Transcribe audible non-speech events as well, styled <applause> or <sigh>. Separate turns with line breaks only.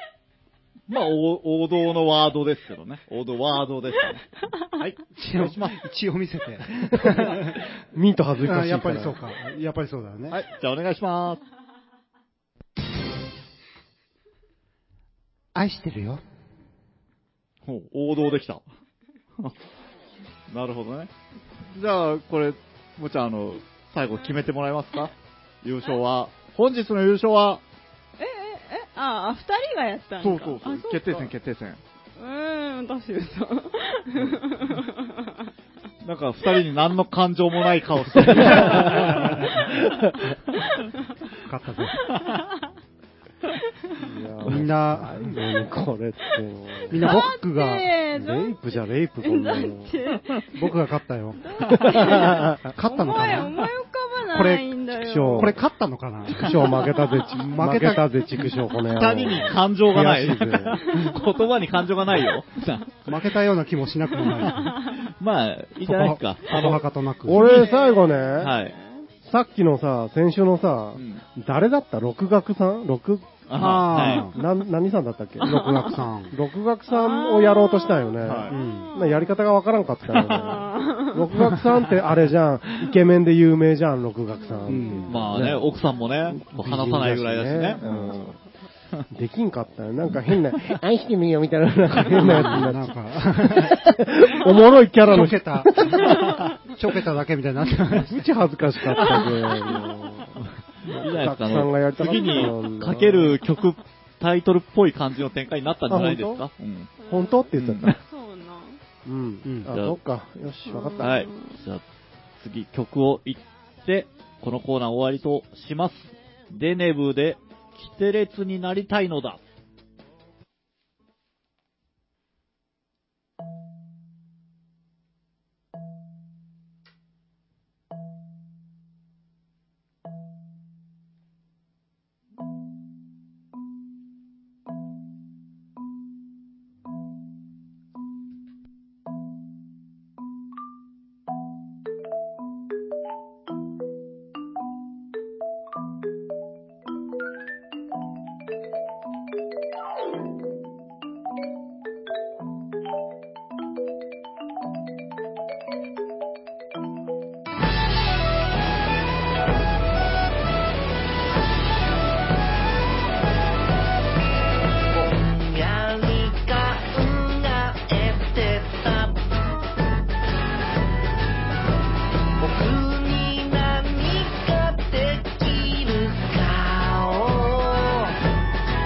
まあ、お王道のワードですけどね。王道ワードですね。はい。
一応、一応見せて。
ミント恥ずか
あ
しいから。
やっぱりそうか。やっぱりそうだよね。
はい、じゃあお願いします。
愛してるよ。
ほう王道できた。 <laughs> なるほどね。じゃあ、これ、もちゃん、あの、最後決めてもらえますか優勝は。本日の優勝は、
え、え、え、あー、あ二人がやったんか
そうそうそ
あ
う、決定戦、
か
決定戦。
うーん、私嘘。
なんか、二人に何の感情もない顔してる。
勝ったぜ。
いや
みんな
もう何これってもう
みんな僕が、
えー、だ
レイプじゃレイ
<laughs>
プこんなの。
って、
僕が勝ったよ。勝ったの
思
か
い、思い浮
な
かばないんだよ。
これ勝ったのかな
畜生負けたぜ、ち負
負け
け
た
たぜ、畜生、この野郎
<laughs> 二人に感情がない。
悔しいぜ
言葉に感情がないよ。
負けたような気もしなくもない。
まあ、 <laughs> いいんじゃないですか。
あの、はかとなく。
俺、最後ね、
はい。
さっきのさ、先週のさ、
うん
誰だった六学さん六、
あ
あ
なん、何さんだった
<laughs>
っけ
六学さん。。
六学さんをやろうとしたよね。
はいううん
まあやり方がわからんかったよね。
あ
六学さんってあれじゃん、イケメンで有名じゃん、六学さん。
うん
まあね、奥さんもね、話さないぐらいだしね。うん
うんできんかったよ。なんか変な、愛してみようみたいな、なんか変なやつになっ
なん
て
か、
おもろいキャラ
ち
の
ょ
人
け、た、ちょけただけみたいになって
うち恥ずかしかったけ
いいじゃないですか。あ
たくさんがや
の
りたかった
次
もん
に
な
かける曲、タイトルっぽい感じの展開になったんじゃないですか。うん
本当って言っちゃった。うん。
うん
あ、
じゃあ
そっか。よし、わかった。
はい。じゃあ、次曲を言って、このコーナー終わりとします。デネブで、キテレツになりたいのだ。
「やりがんがえってた」「僕に何ができるかを」